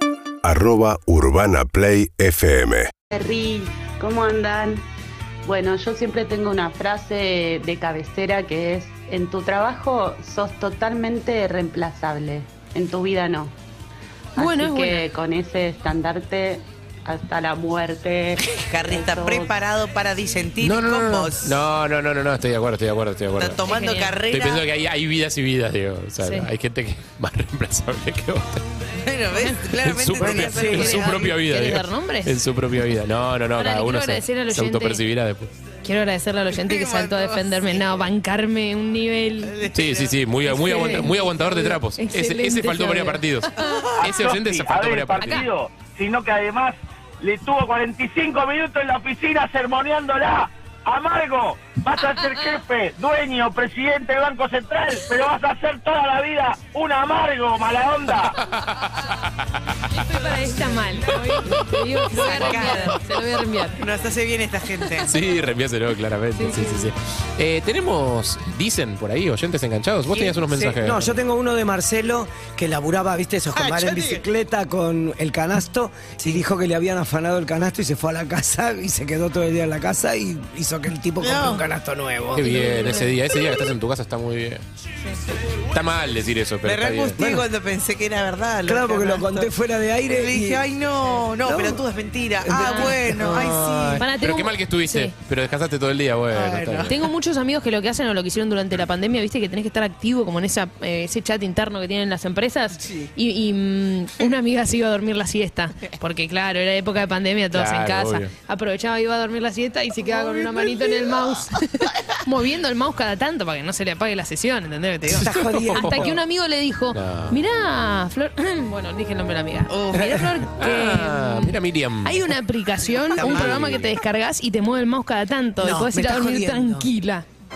Arroba Urbana Play FM. Perri, ¿cómo andan? Bueno, yo siempre tengo una frase de cabecera que es, en tu trabajo sos totalmente reemplazable, en tu vida no. Así Bueno, es que buena. con ese estandarte hasta la muerte. Harry está Eso- preparado para disentir No, no, no, con no. vos. No, no, no, no, no, estoy de acuerdo, estoy de acuerdo, estoy de Está acuerdo. tomando Genial. carrera. Estoy pensando que hay, hay vidas y vidas, digo. O sea, Sí. hay gente que es más reemplazable que otra. Bueno, ¿ves? En Claramente su propia, tenés en su algo que propia vida. ¿Querés digo. dar nombres? En su propia vida. No, no, no, Ahora cada le uno quiero se, agradecer al se oyente. autopercibirá después. Quiero agradecerle al oyente que Me saltó a mató defenderme, no, bancarme un nivel. Sí, sí, sí, muy, muy, aguanta- muy aguantador de trapos. Ese, Excelente, ese faltó para Flavio. partidos. Ese oyente se a faltó ver para el partidos. partido, sino que además le tuvo 45 minutos en la oficina sermoneándola. Amargo, vas a ser jefe, dueño, presidente del Banco Central, pero vas a ser toda la vida un amargo, mala onda. Estoy para esta mal. Hoy te digo que se lo voy a reenviar, se lo voy a reenviar. Nos hace bien esta gente. Sí, reenviáselo, claramente. Sí, sí, sí. Eh, tenemos, dicen por ahí, oyentes enganchados. Vos tenías unos Sí, mensajes. No, yo tengo uno de Marcelo que laburaba, viste, esos Ah, compadres ya en dije. bicicleta con el canasto y dijo que le habían afanado el canasto y se fue a la casa y se quedó todo el día en la casa y hizo que el tipo compre No. un canasto nuevo. Qué bien, ese día. Ese día que estás en tu casa está muy bien. Está mal decir eso, pero Me está bien. reangustié cuando pensé que era verdad. Claro, porque lo canastos. conté fuera de aire. Le y- dije, ay, no, no, No. pero tú es mentira. Ah, mentira. bueno, ay, sí. Para, tengo Pero qué mu- mal que estuviste. Sí. Pero descansaste todo el día, bueno. está bien. Tengo muchos amigos que lo que hacen o lo que hicieron durante la pandemia, viste que tenés que estar activo como en esa, eh, ese chat interno que tienen las empresas. Sí. Y, y, mm, una amiga se iba a dormir la siesta, porque claro, era época de pandemia, todos en Claro, casa. obvio. Aprovechaba, iba a dormir la siesta y se quedaba con una manito en el mouse, moviendo el mouse cada tanto para que no se le apague la sesión, ¿entendés? lo que te digo? Estás jodiendo. Hasta que un amigo le dijo, No. mirá, Flor, bueno, dije el nombre de la amiga. Oh. Mirá, Flor, que... Ah, mm, mira Miriam. hay una aplicación, Está un mal. programa que te descargas y te mueve el mouse cada tanto. y No, podés me ir a estás dormir jodiendo. tranquila.